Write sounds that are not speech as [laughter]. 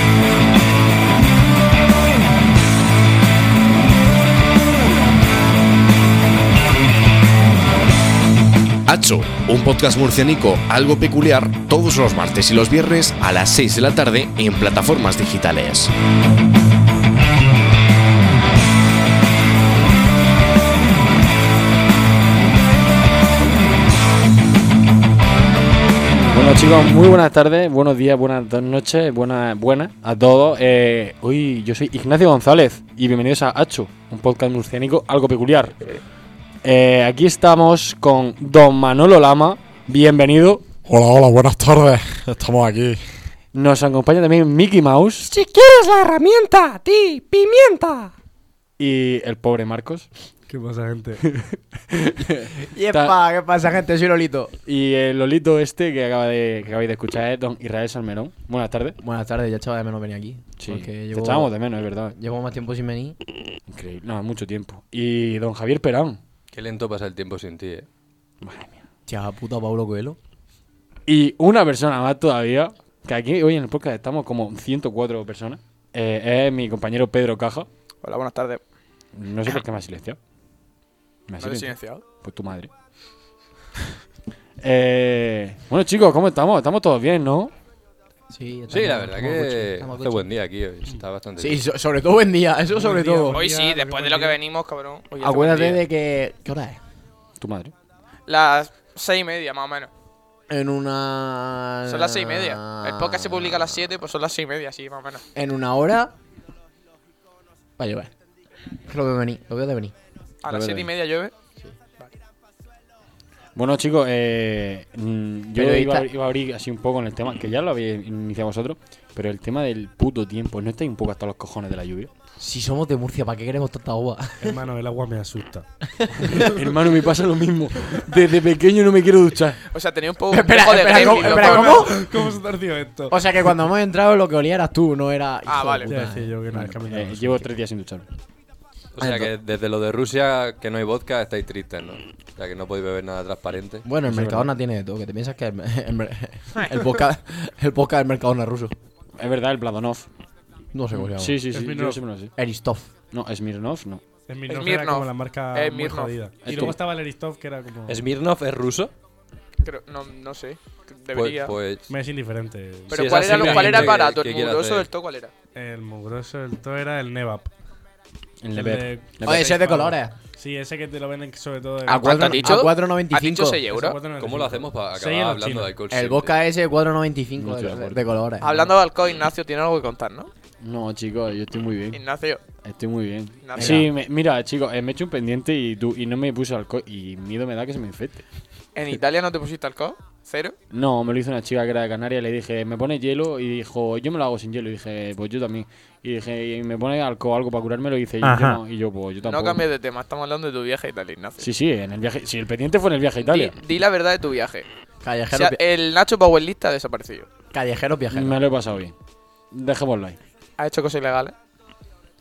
Hacho, un podcast murcianico algo peculiar todos los martes y los viernes a las 6 de la tarde en plataformas digitales. Bueno chicos, muy buenas tardes, buenos días, buenas noches, buenas, buenas a todos. Eh, hoy yo soy Ignacio González y bienvenidos a Hacho, un podcast murciánico algo peculiar. Eh, aquí estamos con Don Manolo Lama, bienvenido. Hola, hola, buenas tardes. Estamos aquí. Nos acompaña también Mickey Mouse Si quieres la herramienta, ti, pimienta. y el pobre Marcos. ¿Qué pasa, gente? Yepa, ¿qué pasa, gente? Soy Lolito. Y el Lolito este que, acaba de, que acabáis de escuchar es Don Israel Salmerón. Buenas tardes. Buenas tardes, ya echaba de menos venir aquí. Sí, Porque te llevo, echábamos de menos, es verdad. llevo más tiempo sin venir. Increíble, no, mucho tiempo. Y Don Javier Perán. Qué lento pasa el tiempo sin ti, eh. Madre mía. Tía puta, Pablo Coelho. Y una persona más todavía, que aquí hoy en el podcast estamos como 104 personas, eh, es mi compañero Pedro Caja. Hola, buenas tardes. No sé por qué me ha silenciado. Me ha ¿No te he silenciado. silenciado? Pues tu madre. [laughs] Eh, bueno chicos, ¿cómo estamos? Estamos todos bien, ¿no? Sí, Sí, la estamos- verdad estamos coche, que estamos hace coche. buen día aquí hoy. Está bastante Sí, bien. so- sobre todo buen día, eso sobre día, todo. buen Hoy día, sí, también después de buen lo que día. venimos, cabrón. Hoy hace Acuérdate buen día. de que. ¿Qué hora es? Tu madre. Las seis y media, más o menos. En una. Son las seis y Ah. media. El podcast se publica a las siete, pues son las seis y media, sí, más o menos. En una hora. Va a llover. Que lo veo venir, lo veo de venir. A Lo veo las siete y bien. media llueve. Bueno chicos, eh, mm, yo Pero iba a, esta- iba a abrir así un poco en el tema, que ya lo habéis iniciado vosotros, pero el tema del puto tiempo, ¿no estáis un poco hasta los cojones de la lluvia? Si somos de Murcia, ¿para qué queremos tanta agua? [laughs] Hermano, el agua me asusta. [laughs] Hermano, me pasa lo mismo. Desde pequeño no me quiero duchar. O sea, tenía un [laughs] poco. un poco de déficit, loco. [laughs] ¿Cómo se tardió esto? O sea que cuando hemos entrado lo que olía eras tú, no era. hijo de Ah, vale. puta, Ya decía yo que no, es que a mí no Eh, me llevo asusta. tres días sin ducharme. O sea que desde lo de Rusia, que no hay vodka, estáis tristes, ¿no? O sea que no podéis beber nada transparente. Bueno, el Mercadona tiene de todo, que te piensas que el, [laughs] el, el podcast, el podcast del Mercadona ruso. Es verdad, el Bladonov. No sé cómo se llama. Sí, sí, sí. Yo Smirnoff. siempre lo sé. Aristov. No, Smirnov, no. Es Mirnov Smirnoff. era como la marca Es muy Smirnoff. jodida. Es Y luego que- estaba el Aristov, que era como... ¿Smirnov es ruso? Creo- no, no sé. Pues, Debería. pues Me es indiferente. Pero Sí, ¿cuál, es era, así, lo- cuál era gente, barato? ¿qué ¿El quiere mugroso hacer? del todo cuál era? El mugroso, el todo era el Nevap. El El Lever. de- Lever. Oye, ese es de colores. Sí, ese que te lo venden sobre todo... A cuánto has dicho? cuatro- a 4.95. ¿Has dicho 6 euros? ¿cómo lo hacemos para acabar Seguimos, hablando chino. de alcohol? El siempre? vodka ese de 4.95 No estoy de de- de, acuerdo. colores. Hablando de alcohol, Ignacio tiene algo que contar, ¿no? No, chicos, yo estoy muy bien. Ignacio. Estoy muy bien. Nada. Sí, me- mira, chicos, eh, me he hecho un pendiente y, tú, y no me puse alcohol. Y miedo me da que se me infecte. ¿En Italia no te pusiste alcohol? ¿Cero? No, me lo hizo una chica que era de Canarias. Le dije, me pone hielo. Y dijo, yo me lo hago sin hielo. Y dije, pues yo también. Y dije, y me pone alcohol, algo para curármelo. Y dice, yo Ajá. no. Y yo, pues yo tampoco. No cambies de tema, estamos hablando de tu viaje a Italia, Ignacio. Sí, sí, en el viaje. Sí, el pendiente fue en el viaje a Italia. Di, di la verdad de tu viaje. O Callejeros, sea, el Nacho Powerlista ha desaparecido. via- callejeros viajeros. Me lo he pasado bien. Dejémoslo ahí. Ha hecho cosas ilegales.